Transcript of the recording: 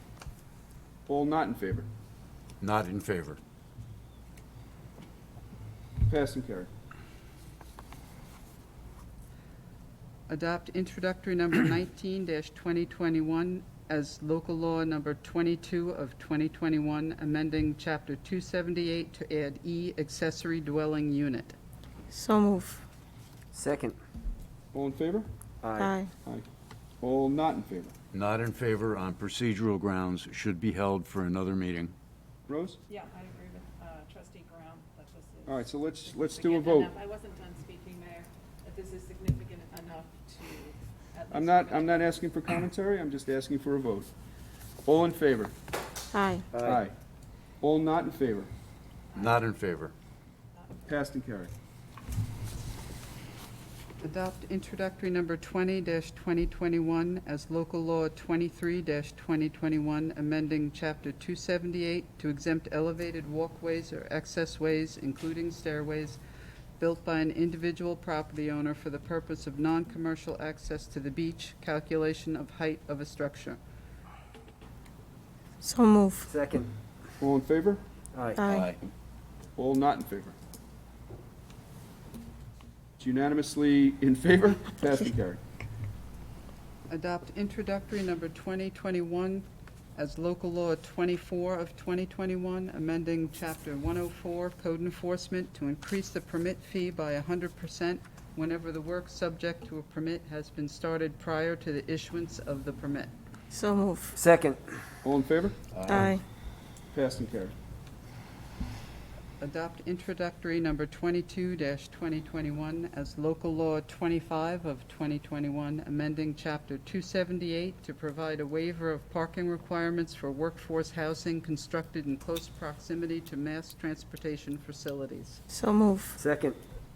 All not in favor? Not in favor. Passed and carried. adopt introductory number 19-2021 as local law number 22 of 2021, amending Chapter 278 to add E accessory dwelling unit. So move. Second. All in favor? Aye. Aye. Aye. All not in favor? Not in favor on procedural grounds should be held for another meeting. Rose? Yeah, I agree with uh, trustee Graham that this is. All right, so let's, let's do a significant vote. enough. I wasn't done speaking, Mayor, that this is significant enough to. at I'm least- not, I'm not asking for commentary, I'm just asking for a vote. All in favor? Aye. Aye. All not in favor? Not in favor. Passed and carried. Adopt introductory number 20-2021 as local law 23-2021, amending Chapter 278 to exempt elevated walkways or accessways, including stairways, built by an individual property owner for the purpose of non-commercial access to the beach, calculation of height of a structure. So move. Second. All in favor? Aye. Aye. All not in favor? It's unanimously in favor, passed and carried. Adopt introductory number 2021 as local law 24 of 2021, amending Chapter 104 Code Enforcement to increase the permit fee by 100% whenever the work subject to a permit has been started prior to the issuance of the permit. So move. Second. All in favor? Aye. Passed and carried. Adopt introductory number 22-2021 as local law 25 of 2021, amending Chapter 278 to provide a waiver of parking requirements for workforce housing constructed in close proximity to mass transportation facilities. So move. Second.